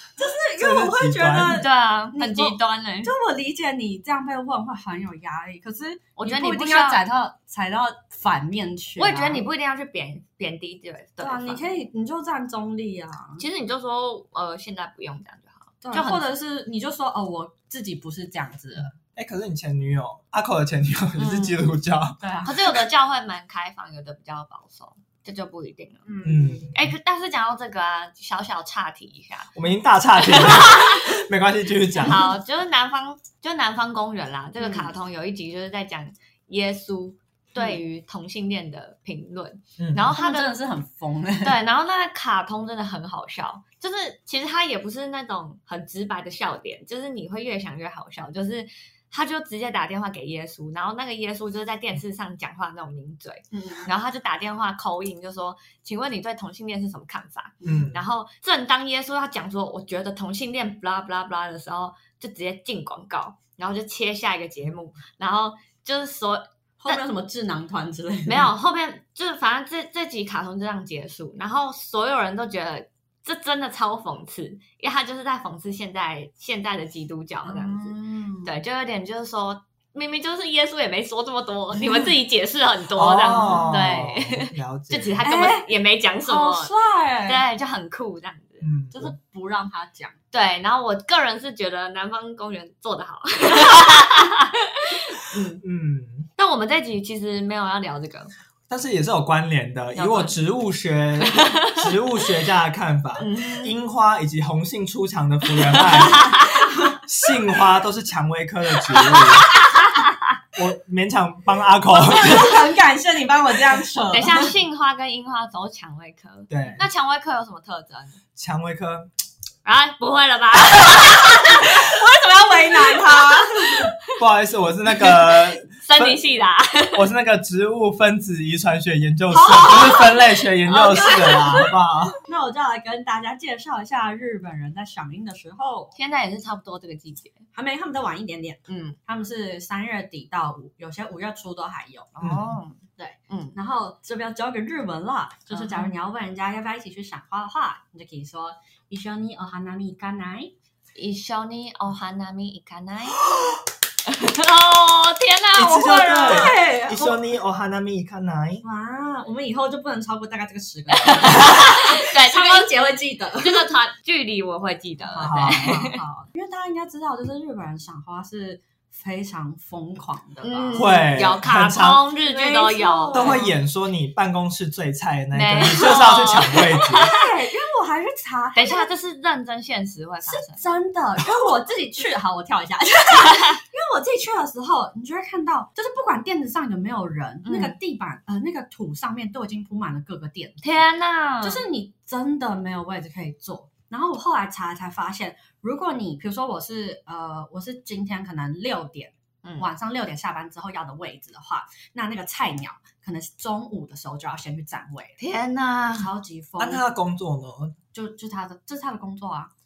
因为我会觉得，对啊，嗯你很极端呢、就我理解你这样被问会很有压力，可是我觉得你你不一不定需要要踩到踩到反面去啊。我也觉得你不一定要去贬贬低对对对啊，方，你可以你就站中立啊，其实你就说呃现在不用这样就好，对啊就很或者是你就说哦，我自己不是这样子的，哎，可是你前女友阿口的前女友也嗯是基督教，对 啊，可是有的教会蛮开放，有的比较保守，这就不一定了。嗯，哎、可但是讲到这个啊，小小岔题一下，我们已经大岔 题了，没关系，继续讲。好，就是南方，就南方公园啦。这个嗯卡通有一集就是在讲耶稣对于同性恋的评论，嗯，然后他他们真的的是很疯 哎、对，然后那个卡通真的很好笑，就是其实他也不是那种很直白的笑点，就是你会越想越好笑，就是。他就直接打电话给耶稣，然后那个耶稣就是在电视上讲话那种名嘴，嗯然后他就打电话口音就说：“请问你对同性恋是什么看法？”嗯，然后正当耶稣要讲说我觉得同性恋 blah blah blah 的时候，就直接进广告，然后就切下一个节目，然后就是所后面有什么智囊团之类的，没有后面就是反正这这集卡通就这样结束，然后所有人都觉得。这真的超讽刺，因为他就是在讽刺现在现在的基督教这样子，嗯，对，就有点就是说，明明就是耶稣也没说这么多，你们自己解释很多这样子，哦对，，了就解。其实他根本哎也没讲什么，好帅、欸，对，就很酷这样子。嗯，就是不让他讲。对，然后我个人是觉得南方公园做得好， 嗯，嗯。但我们这集其实没有要聊这个，但是也是有关联的。以有我关植物学植物学家的看法，樱花以及红杏出墙的福原爱，杏花都是蔷薇科的植物。我勉强帮阿口， 很感谢你帮我这样扯。 等一，下杏花跟樱花走蔷薇科，对，那蔷薇科有什么特征？蔷薇科啊，不会了吧？ 为什么要为难他？不好意思，我是那个生理系的、啊，我是那个植物分子遗传学研究室，不是分类学研究室的啦，好不好？那我就要来跟大家介绍一下日本人在赏樱的时候，现在也是差不多这个季节，还没他们再晚一点点，嗯，他们是三月底到五，有些五月初都还有。嗯哦，对，嗯然后这边要教一个日文了，就是假嗯如你要问人家要不要一起去赏花的话，你就可以说一緒にお花見行かない？一緒にお花見行か ない？哦天哪，我一次就会了。对对一緒にお花見行か ない？哇，我们以后就不能超过大概这个十 个，对，这差不多个结会记得。这个团距离我会记得。好啊好 对，好好，因为大家应该知道，就是日本人赏花是非常疯狂的吧？嗯会有卡很常通、日剧都有，欸都会演说你办公室最菜的那一啊没个，错你就是要去抢位置。对，因为我还去查，等一下，这是认真现实会发生。真的，因为我自己去，好，我跳一下， 因为我自己去的时候，你就会看到，就是不管垫子上有没有人，嗯那个地板呃那个土上面都已经铺满了各个垫子，天啊哪！就是你真的没有位置可以坐。然后我后来查才发现，如果你比如说我是呃我是今天可能六点嗯晚上六点下班之后要的位置的话，那那个菜鸟可能是中午的时候就要先去占位了，天哪！超级疯那，他的工作呢？就就他的这是他的工作啊，